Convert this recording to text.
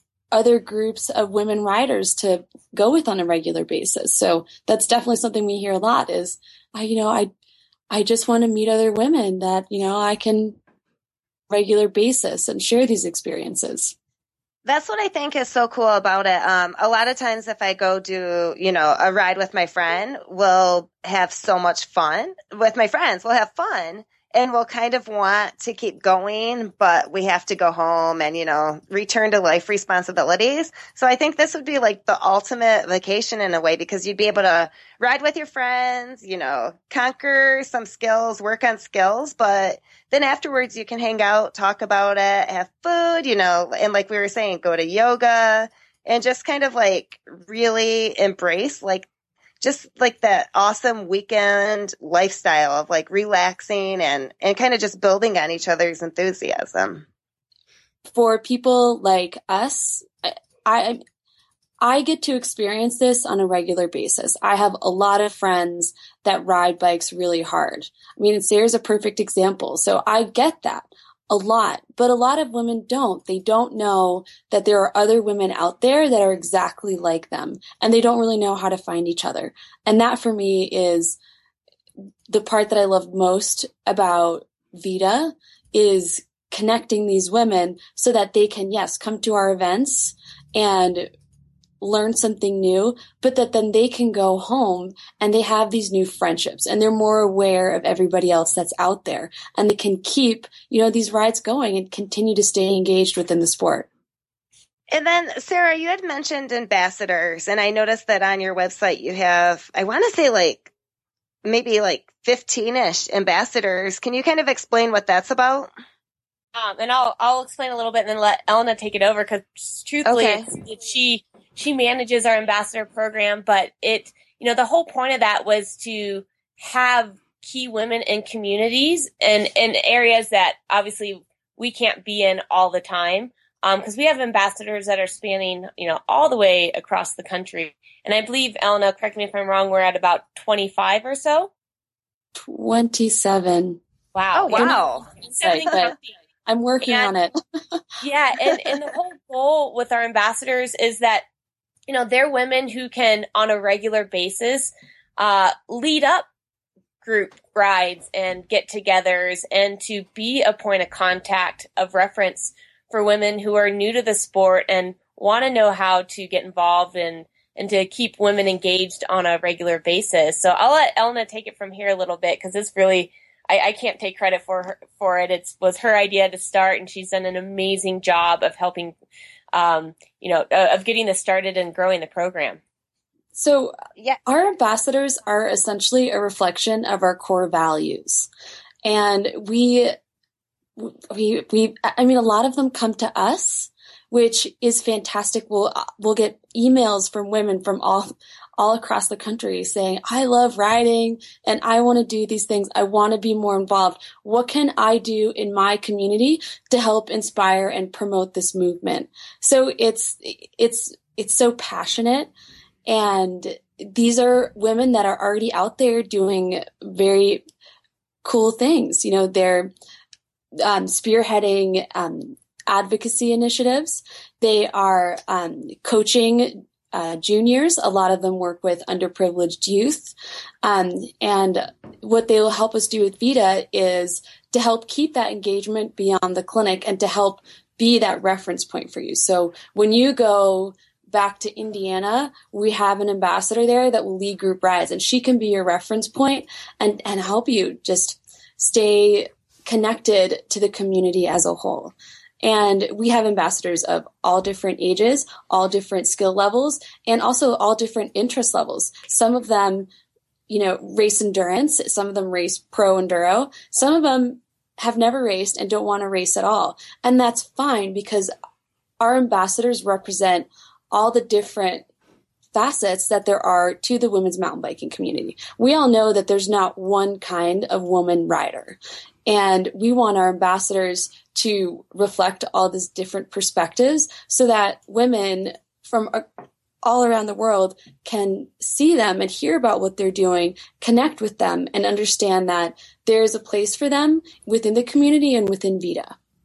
other groups of women riders to go with on a regular basis. So that's definitely something we hear a lot is, I, you know, I I just want to meet other women that, you know, I can regular basis and share these experiences. That's what I think is so cool about it. Um, a lot of times if I go do, you know, a ride with my friend, we'll have so much fun with my friends. We'll have fun and we'll kind of want to keep going, but we have to go home and, you know, return to life responsibilities. So I think this would be like the ultimate vacation in a way because you'd be able to ride with your friends, you know, conquer some skills, work on skills, but then afterwards you can hang out, talk about it, have food, you know, and like we were saying, go to yoga and just kind of like really embrace like just like that awesome weekend lifestyle of like relaxing and and kind of just building on each other's enthusiasm. For people like us, I, I I get to experience this on a regular basis. I have a lot of friends that ride bikes really hard. I mean, Sarah's a perfect example. So I get that a lot, but a lot of women don't. They don't know that there are other women out there that are exactly like them and they don't really know how to find each other. And that for me is the part that I love most about VIDA is connecting these women so that they can, yes, come to our events and learn something new, but that then they can go home and they have these new friendships and they're more aware of everybody else that's out there and they can keep, you know, these rides going and continue to stay engaged within the sport. And then, Sarah, you had mentioned ambassadors, and I noticed that on your website you have, I want to say like maybe like 15 ish ambassadors. Can you kind of explain what that's about? Um, and I'll I'll explain a little bit and then let Elena take it over because truthfully, okay. it's, it's, she she manages our ambassador program, but it, you know, the whole point of that was to have key women in communities and in areas that obviously we can't be in all the time. Um, cause we have ambassadors that are spanning, you know, all the way across the country. And I believe, Elena, correct me if I'm wrong, we're at about 25 or so. 27. Wow. Oh, wow. I'm working and, on it. yeah. And, and the whole goal with our ambassadors is that you know, they're women who can, on a regular basis, uh, lead up group rides and get togethers and to be a point of contact of reference for women who are new to the sport and want to know how to get involved and and to keep women engaged on a regular basis. So I'll let Elena take it from here a little bit because it's really I, I, can't take credit for her for it. It was her idea to start, and she's done an amazing job of helping um, you know, uh, of getting this started and growing the program. So, yeah, our ambassadors are essentially a reflection of our core values. And we, we, we, I mean, a lot of them come to us, which is fantastic. We'll, we'll get emails from women from all, all across the country saying, I love riding and I want to do these things. I want to be more involved. What can I do in my community to help inspire and promote this movement? So it's, it's, it's so passionate and these are women that are already out there doing very cool things. You know, they're um, spearheading um, advocacy initiatives. They are um, coaching uh, juniors. A lot of them work with underprivileged youth. Um, and what they will help us do with VIDA is to help keep that engagement beyond the clinic and to help be that reference point for you. So when you go back to Indiana, we have an ambassador there that will lead group rides and she can be your reference point and, and help you just stay connected to the community as a whole. And we have ambassadors of all different ages, all different skill levels, and also all different interest levels. Some of them, you know, race endurance. Some of them race pro enduro. Some of them have never raced and don't want to race at all. And that's fine because our ambassadors represent all the different facets that there are to the women's mountain biking community. We all know that there's not one kind of woman rider. And we want our ambassadors to reflect all these different perspectives so that women from all around the world can see them and hear about what they're doing, connect with them, and understand that there's a place for them within the community and within VIDA.